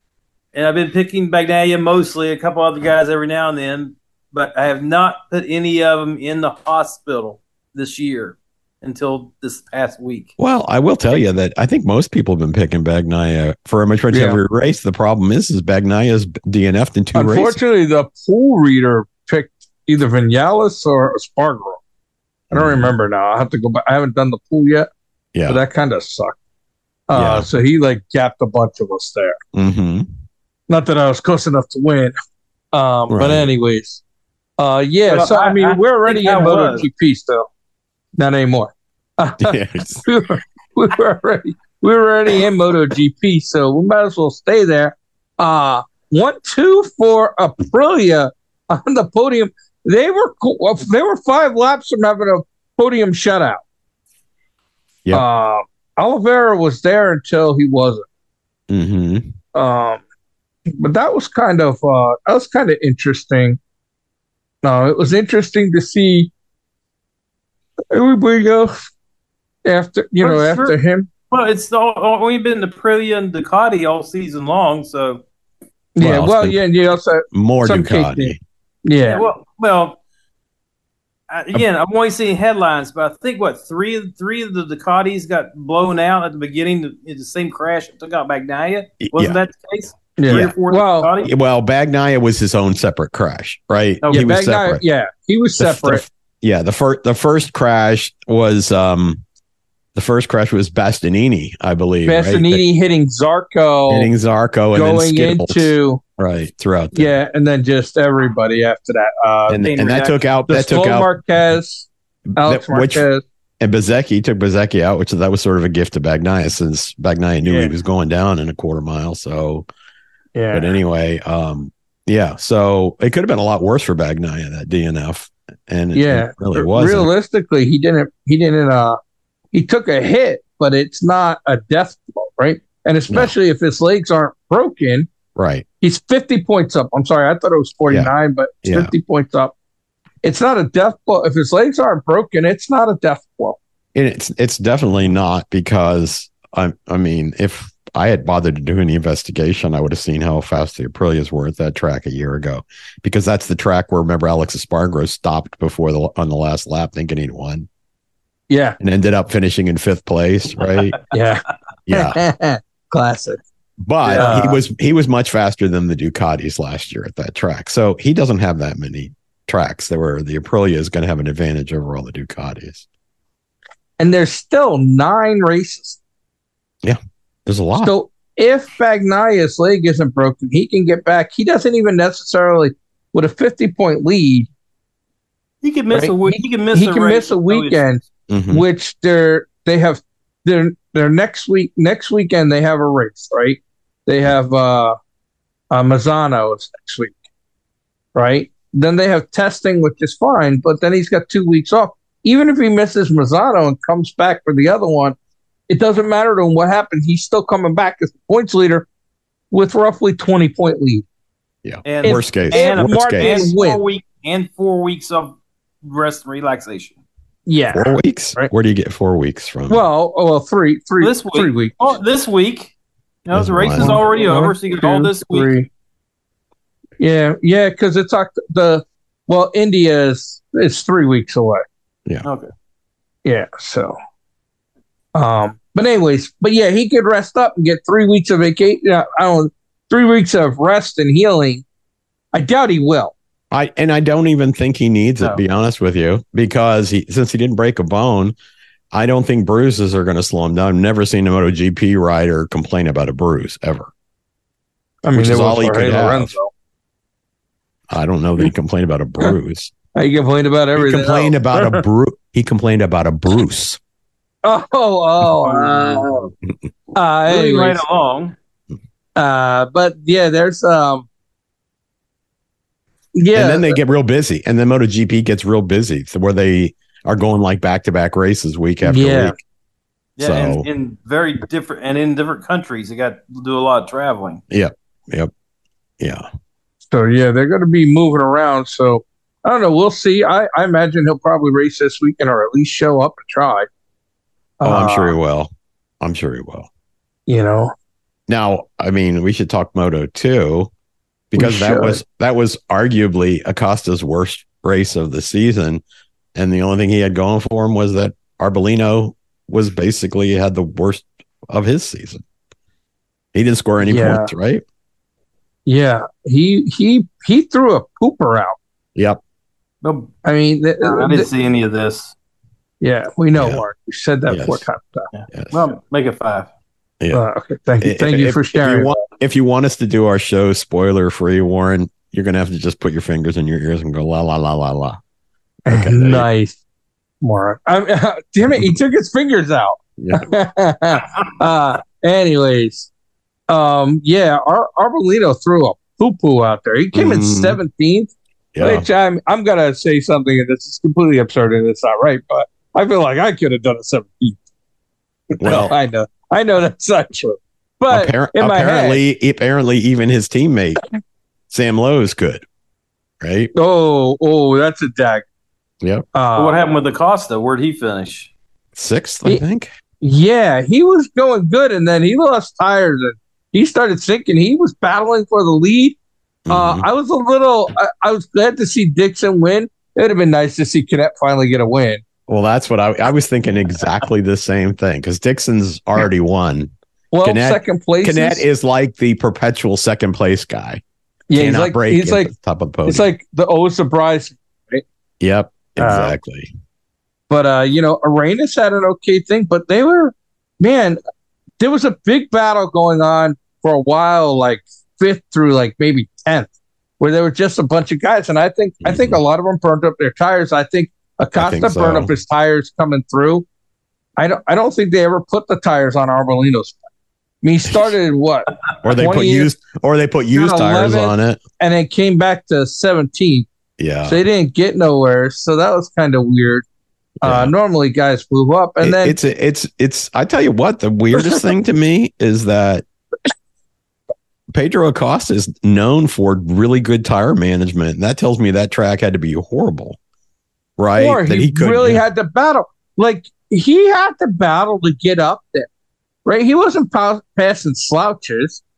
and I've been picking Magnalia mostly, a couple other guys every now and then, but I have not put any of them in the hospital this year until this past week. well, I will tell you that I think most people have been picking Bagnaya for pretty much Yeah. every race. The problem is, is Bagnaya's DNF'd in two races. Unfortunately, the pool reader picked either Vinales or Spargo. I don't Mhm. remember now. I have to go back. I haven't done the pool yet, but Yeah, that kind of sucked. Uh, Yeah. So he like gapped a bunch of us there. hmm Not that I was close enough to win, um, Right. but anyways, uh, yeah. Well, so I, I- mean, I we're already in think I was. MotoGP still, not anymore. yes. we were, we were already we were already in MotoGP, so we might as well stay there. Uh one two for Aprilia on the podium. They were co- they were five laps from having a podium shutout. Yep. Uh, Oliveira was there until he wasn't. hmm Um, but that was kind of uh, that was kind of interesting. No, it was interesting to see everybody else after you know Pretty sure- after him. Well, it's all, all- we've been to Aprilia and Ducati all season long, so Yeah, Well, well, it's yeah, and you also, More Some cake Ducati. thing. yeah, well, well. I- Um, Again, I'm only seeing headlines, but I think what three three of the Ducatis got blown out at the beginning in the same crash that took out Magnaia. Wasn't that the case? Three yeah. or four Well, Ducati? Yeah. Well, Bagnaia was his own separate crash, right? Okay. He was Bagnaia- separate. yeah, he was The- the- separate. yeah, the first the first crash was um the first crash was Bastianini, I believe. right? Bassanini hitting Zarco, hitting Zarco and then going Skittles into right throughout. the- yeah, and then just everybody after that. Uh, and, Pain and that reaction. took out the that took slow out Marquez, Alex that- which Marquez. and Bezecchi took Bezecchi out, which that was sort of a gift to Bagnaia since Bagnaia knew Yeah. he was going down in a quarter mile. So, but Yeah, anyway, um, yeah. So it could have been a lot worse for Bagnaia that DNF, and it, Yeah. it really was. not realistically, he didn't. He didn't. Uh, he took a hit, but it's not a death blow, right? And especially if his legs aren't broken, right? He's 50 points up. I'm sorry. I thought it was 49, but it's Yeah. 50 points up. It's not a death blow. If his legs aren't broken, it's not a death blow. And it's it's definitely not because I I mean if I had bothered to do any investigation, I would have seen how fast the Aprilias were at that track a year ago, because that's the track where remember Alex Espargaro stopped before the on the last lap thinking he'd won Yeah. and ended up finishing in fifth place, right? Yeah. yeah, Classic. but Yeah. he was he was much faster than the Ducatis last year at that track, so he doesn't have that many tracks that where the Aprilia is going to have an advantage over all the Ducatis. And there's still nine races. There's a lot. So if Bagnaia's leg isn't broken, he can get back. He doesn't even necessarily, with a 50 point lead, He could miss Right. a week. He could miss. he a can race miss a with no issue. weekend, Hmm. Mhm. which they're, they have, their their next week, next weekend, they have a race, right? They have, uh, uh, Mazzano is next week, right? Then they have testing, which is fine, but then he's got two weeks off. Even if he misses Mazzano and comes back for the other one, it doesn't matter to him what happened. He's still coming back as the points leader with roughly 20 point lead. And If- worst case, and worst Mark- case, and Yes. four Win. week and four weeks of rest and relaxation. Yeah. four weeks. Right. Where do you get four weeks from? Well, oh, well, three, three, This week. three weeks. Oh, this week, you know, That's the race is wild. already One, over, so you get all two, this week. three. Yeah, yeah, because it's oct- the well, India is is three weeks away. Okay. Yeah, so. Um, but anyways, but yeah, he could rest up and get three weeks of vacation. I don't three weeks of rest and healing. I doubt he will. I and I don't even think he needs it. No. Be honest with you, because he since he didn't break a bone, I don't think bruises are going to slow him down. I've never seen a MotoGP rider complain about a bruise ever. I mean, Which there is was all he Jorge could have. Lorenzo. I don't know that he complained about a bruise. He complained about he everything. complained else. about a bru- He complained about a bruise. Oh, oh, uh, uh, Moving anyways. right along. Uh, but yeah, there's um, yeah, and then they get real busy, and then MotoGP gets real busy, so where they are going like back to back races week after Yeah. week. Yeah, So- and in very different and in different countries, they got to do a lot of traveling. Yeah. so yeah, they're going to be moving around. So I don't know. We'll see. I, I imagine he'll probably race this weekend, or at least show up and try. Oh, I'm Uh, sure he will. I'm sure he will. You know, Now, I mean, we should talk Moto too, because that should. was that was arguably Acosta's worst race of the season, and the only thing he had going for him was that Arbolino was basically had the worst of his season. He didn't score any Yeah. points, right? yeah, he he he threw a pooper out. Yep. No, I mean, th- I th- didn't see any of this. yeah, we know, Yeah. Mark. We said that Yes. four times. now. Yes. Well, make it five. Yeah. Uh, okay, thank you, If- thank you if- for If sharing. you, want, if you want us to do our show spoiler free, Warren, you're gonna have to just put your fingers in your ears and go la la la la la. Okay. nice, Mark. I'm, damn it, he took his fingers out. Yeah. uh, anyways, um, yeah, Ar- Arbolino threw a poo poo out there. He came in Mhm. seventeenth, Yeah. which I'm I'm gonna say something and this is completely absurd and it's not right, but I feel like I could have done a seventeenth. Well, I know, I know that's not true, but Appar- in my head- apparently, apparently, even his teammate Sam Lowe's could, right? oh, oh, that's a dag. Yep. Uh, what happened with Acosta? Where'd he finish? Sixth, I He- think. Yeah, he was going good, and then he lost tires and he started sinking. He was battling for the lead. Uh, Mhm. I was a little, I, I was glad to see Dixon win. It would have been nice to see Knapp finally get a win. well, that's what I, I was thinking exactly the same thing because Dixon's already won. Well, Gannett- second place. Canet is like the perpetual second place guy. yeah, he's Cannot like, break he's at like, the top of the podium. it's like the oh surprise. yep, Uh, exactly. But uh, you know, Uranus had an okay thing, but they were, man, there was a big battle going on for a while, like fifth through like maybe tenth, where there were just a bunch of guys, and I think I think Mhm. a lot of them burned up their tires. I think Acosta think so. burned up his tires coming through. I don't I don't think they ever put the tires on Arbolino's. I mean, he started what, or they put 20 used, or they put used got tires 11. on it. and then came back to 17. Yeah, So they didn't get nowhere. So that was kind of weird. Uh, Yeah. normally guys move up, and It- then it's it's it's. I tell you what, the weirdest thing to me is that Pedro Acosta is known for really good tire management. That tells me that track had to be horrible, right? Or that he, couldn't- really had to battle. Like he had to battle to get up there, right? He wasn't pa- passing slouches,